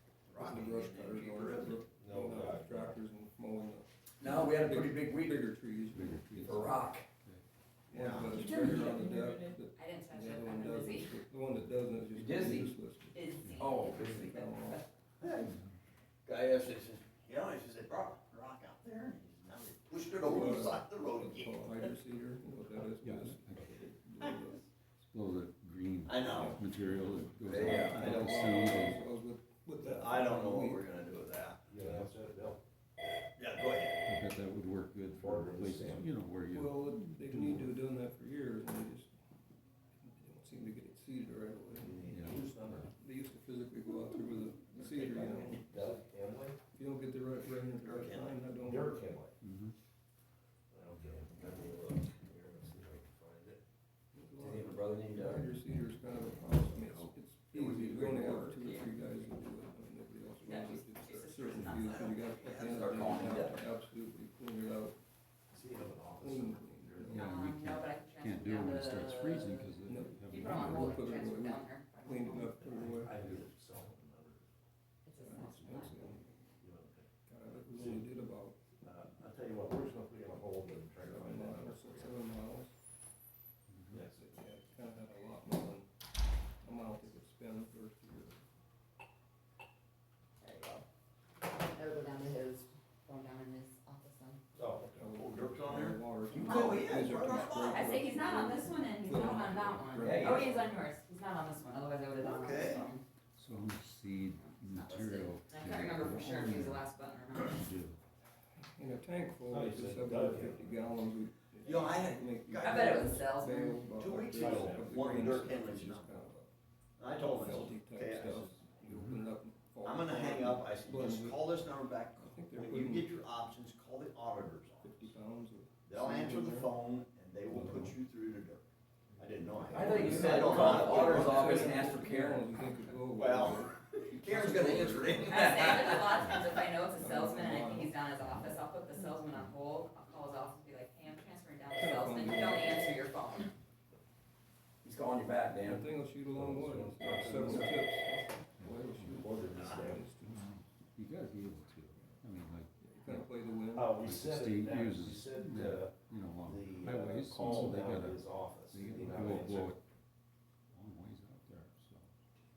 Putting the brush cutters and on, Peter Evans. No, putting God. out tractors and mowing the no, we had a pretty big weed bigger trees. Bigger trees. for rock. One of Yeah. us You turned sprayed it on the in, deck, didn't but I didn't touch the it, other one I'm doesn't, busy. the one that doesn't is just. Dizzy. useless. Busy. Oh, busy. Fell off. Guy asked, he says, you know, he says, they brought a rock out there and he's, now they pushed it over the side of the road It's again. called hydro cedar, you know what that is? Yeah, It's- I- I- it's- blow the green I know. material that goes Yeah, out. I don't- the seed. I don't know what we're gonna do with that. Yeah, that's it, Bill. Yeah, go ahead. I bet that would work good for Border the places, sand. you know, where you, Well, they've need to have done that for years, and they just, they don't seem to get it seeded right away. Yeah. Who's number? They used to physically go out there with a seeder, you know, if Doug Henley? you don't get the right rain at the right time, that don't work. Derek Henley. Mhm. Okay, let me look here and see if I can find it. Does he have a brother named Doug? Hydro cedar's kind of a problem, I mean, it's, it's It would be easy, we only have great two or three guys that do it, I mean, nobody else Yeah, wants she's- it, she's it's a just certain not few, that. so you got, at the end Start of the day, calling you him have to absolutely clean it out, Does he have an office? clean, Yeah, clean, we Um, no, can't- but I can transfer can't do it when it down starts the- freezing, cause they No. have You a put it on winter. hold, Put it transfer away. down there. clean it up, put it away. I do it, so. another, It's It's just not much. expensive. you know, okay. God, I think we only did about Uh, I'll tell you what, we're just gonna put it on hold and try to seven find that. miles, six, seven miles. That's it. Yeah, kind of had a lot more than a mile to spend for year. There you go. That'll go down to his, going down in his office then. Oh, okay. Oh, Dirk's on there? Water. You go in, Oh, right on by. I say he's not on this one and he's not on that one. Yeah, Oh, yeah. he's on yours, he's not on this one, otherwise I would've done on this Okay. one. So how much seed It's not listed. material? I can't remember for sure if he was the last button or not. Do. In a tank full, Oh, it's you just said about Doug. fifty gallons. we- You know, I had- make you- I I bet it was a salesman. bales about Two weeks like this, ago, but the one of green Dirk stuff is Henley's just not. kind of I a told him, Felty type okay, I said, stuff. You open it up and fall I'm gonna hang apart. up, I said, Well, just call this number back, I think they're when you putting get your options, call the auditor's fifty office. pounds of. They'll seed answer in the there. phone and they will put you through to Dirk. I didn't know. I thought you had- said I don't call know. the auditor's office and Seven ask for Karen. gallons you think would go away. Well, Karen's gonna answer it. I say that a lot of times if I know it's a salesman and I think he's down at his office, I'll put the salesman on hold, I'll call his office and be like, hey, I'm transferring down to salesman, you don't answer your phone. He's calling you back, That Dan. thing will shoot a long way, it's got several tips. Boy, it'll shoot. Order this down. You gotta be able to, I mean, like, Kind of play the wind. Uh, Oh, we like the said, it state now. we uses said, that, uh, you know, along the uh, highways, and so call they down gotta, to his office. they He gotta not blow, answer. blow it long ways out there, so.